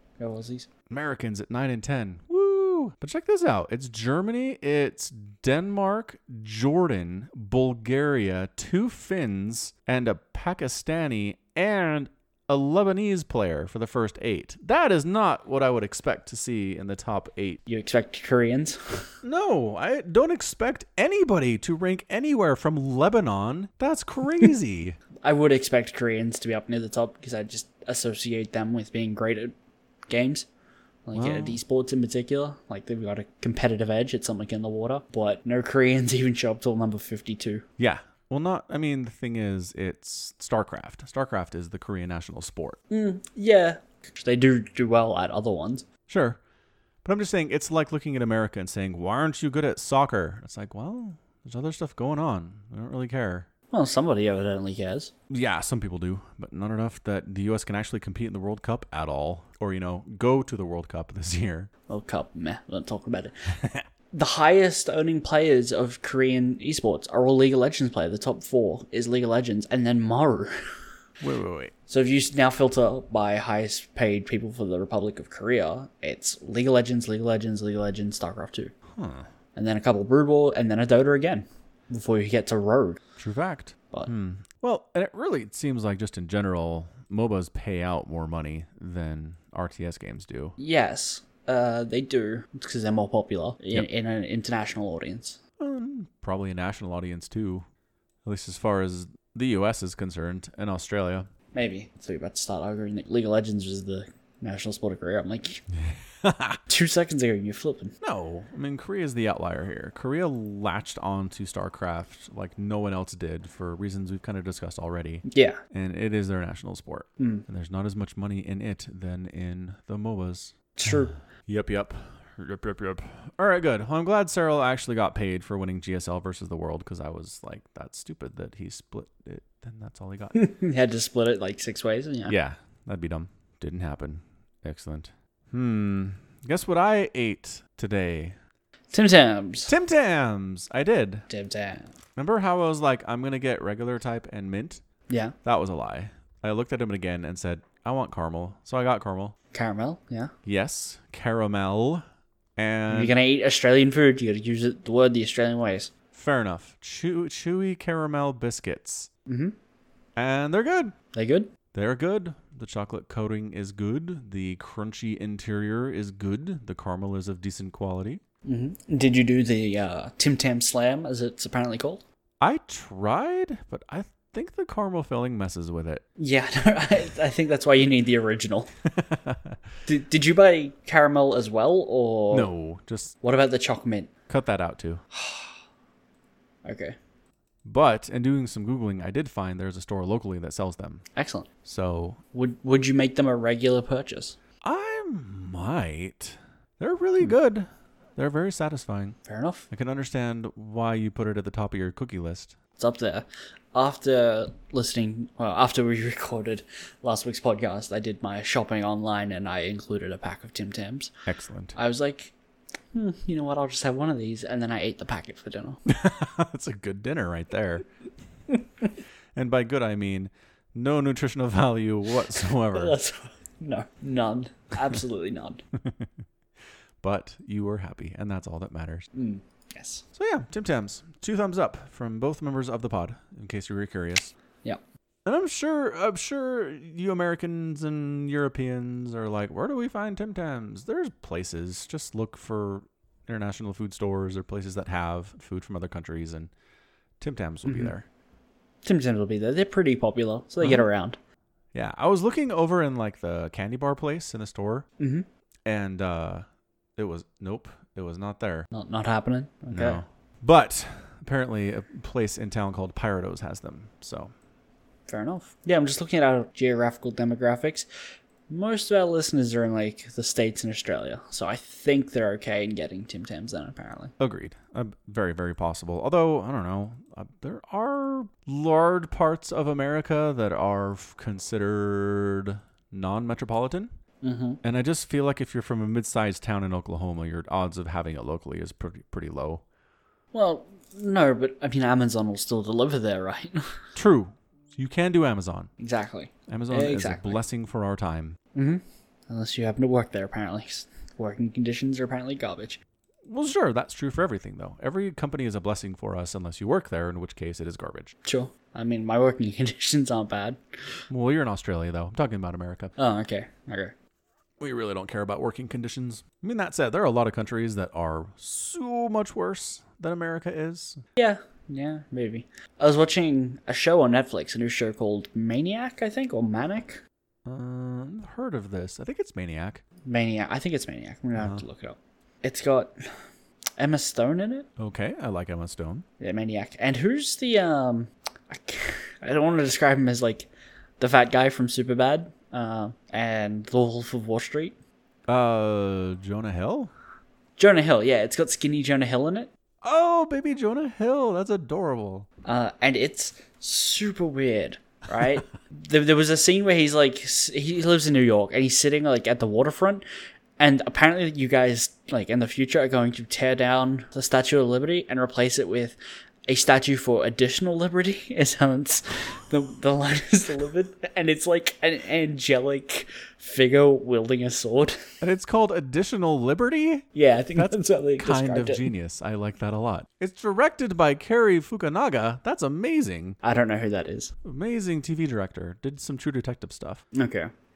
Go Aussies. Americans at 9 and 10. Woo! But check this out. It's Germany, it's Denmark, Jordan, Bulgaria, two Finns, and a Pakistani and a Lebanese player for the first 8. That is not what I would expect to see in the top 8 You expect Koreans? No, I don't expect anybody to rank anywhere from Lebanon. That's crazy. I would expect Koreans to be up near the top because I just associate them with being great at games. Like at esports in particular, like they've got a competitive edge at something in the water, but no Koreans even show up till number 52. yeah. Well, not, I mean, the thing is, it's StarCraft. StarCraft is the Korean national sport. Yeah. They do do well at other ones. Sure. But I'm just saying, it's like looking at America and saying, why aren't you good at soccer? It's like, well, there's other stuff going on. I don't really care. Well, somebody evidently cares. Yeah, some people do, but not enough that the U.S. can actually compete in the World Cup at all, or, you know, go to the World Cup this year. World Cup, meh, don't talk about it. the highest earning players of Korean esports are all League of Legends players. The top four is League of Legends and then Maru. Wait, wait, wait. So if you now filter by highest paid people for the Republic of Korea, it's League of Legends, League of Legends, League of Legends, StarCraft 2. And then a couple of Brood War, and then a Dota again before you get to Rogue. True fact. But Well, and it really seems like just in general, MOBAs pay out more money than RTS games do. yes, uh, they do because they're more popular in, in an international audience. Um, probably a national audience too, at least as far as the US is concerned and Australia. Maybe. So you're about to start arguing that League of Legends was the National Sport of Korea. I'm like, two seconds ago, you're flipping. No, I mean Korea's the outlier here. Korea latched on to StarCraft like no one else did for reasons we've kind of discussed already, Yeah. and it is their national sport. And there's not as much money in it than in the MOBAs. True. Yep, yep. Yep, yep, yep. All right, good. Well, I'm glad Cyril actually got paid for winning GSL versus the world because I was like, that's stupid that he split it. Then that's all he got. Had to split it like six ways. and Yeah. yeah, that'd be dumb. Didn't happen. Excellent. Hmm. Guess what I ate today? Tim Tams. Tim Tams. I did. Tim Tam. Remember how I was like, I'm going to get regular type and mint? Yeah. That was a lie. I looked at him again and said, I want caramel. So I got caramel. Caramel. Yeah. Yes, caramel. And If you're gonna eat Australian food, you gotta use it, the word the Australian ways. Fair enough. Chew- chewy caramel biscuits. Mm-hmm. And they're good. They good? They're good. The chocolate coating is good. The crunchy interior is good. The caramel is of decent quality. Mm-hmm. Did you do the uh, Tim Tam Slam, as it's apparently called? I tried, but I think the caramel filling messes with it. Yeah, no, I, I think that's why you need the original. did, did you buy caramel as well, or No, just What about the choc mint? cut that out too. Okay, But in doing some Googling, I did find there's a store locally that sells them. excellent. So Would Would you make them a regular purchase? I might. They're really good. They're very satisfying. Fair enough. I can understand why you put it at the top of your cookie list. It's up there. After listening, well, after we recorded last week's podcast, I did my shopping online and I included a pack of Tim Tams. Excellent. I was like, hmm, you know what? I'll just have one of these, and then I ate the packet for dinner. That's a good dinner right there. and by good, I mean no nutritional value whatsoever, That's no, none, absolutely none. but you were happy, and that's all that matters. Hmm. Yes. So, yeah, Tim Tams, two thumbs up from both members of the pod, in case you were curious. Yeah. And I'm sure, I'm sure you Americans and Europeans are like, where do we find Tim Tams? There's places. Just look for international food stores or places that have food from other countries, and Tim Tams will Mm-hmm. be there. Tim Tams will be there. They're pretty popular, so they get around. Yeah, I was looking over in like the candy bar place in the store, Mhm. and uh, it was nope, it was not there. Not not happening. Okay. No, but apparently a place in town called Pyrotos has them. So Fair enough. Yeah, I'm just looking at our geographical demographics. Most of our listeners are in like the states and Australia, so I think they're okay in getting Tim Tams then. Apparently, agreed, uh, very very possible. Although I don't know, uh, there are large parts of America that are f- considered non-metropolitan. mm-hmm. And I just feel like if you're from a mid-sized town in Oklahoma, your odds of having it locally is pretty pretty low. well, no, but I mean Amazon will still deliver there, right? True, you can do Amazon. exactly. Amazon Exactly. is a blessing for our time. Unless you happen to work there, apparently. 'cause Working conditions are apparently garbage. Well, sure, that's true for everything, though. Every company is a blessing for us unless you work there, in which case it is garbage. Sure. I mean, my working conditions aren't bad. Well, you're in Australia, though. I'm talking about America. Oh, okay. Okay. We really don't care about working conditions. I mean, that said, there are a lot of countries that are so much worse than America is. Yeah. Yeah, maybe. I was watching a show on Netflix, a new show called Maniac, I think, or Manic. Um, I've heard of this. I think it's Maniac. Maniac. I think it's Maniac. I'm gonna have to look it up. It's got Emma Stone in it. Okay, I like Emma Stone. Yeah, Maniac. And who's the um? I, ca- I don't want to describe him as like the fat guy from Superbad, uh, and The Wolf of Wall Street. Uh, Jonah Hill? Jonah Hill. Yeah, it's got skinny Jonah Hill in it. Oh, baby Jonah Hill. That's adorable. uh, and it's super weird right there, there was a scene where he's like s- he lives in new york and he's sitting like at the waterfront and apparently you guys like in the future are going to tear down the statue of liberty and replace it with a statue for additional liberty is how it's the, the line is delivered and it's like an angelic figure wielding a sword And it's called Additional Liberty? yeah i think that's, how they kind described of it. genius. I like that a lot. It's directed by Kerry Fukunaga. That's amazing. i don't know who that is Amazing TV director. Did some True Detective stuff. Okay.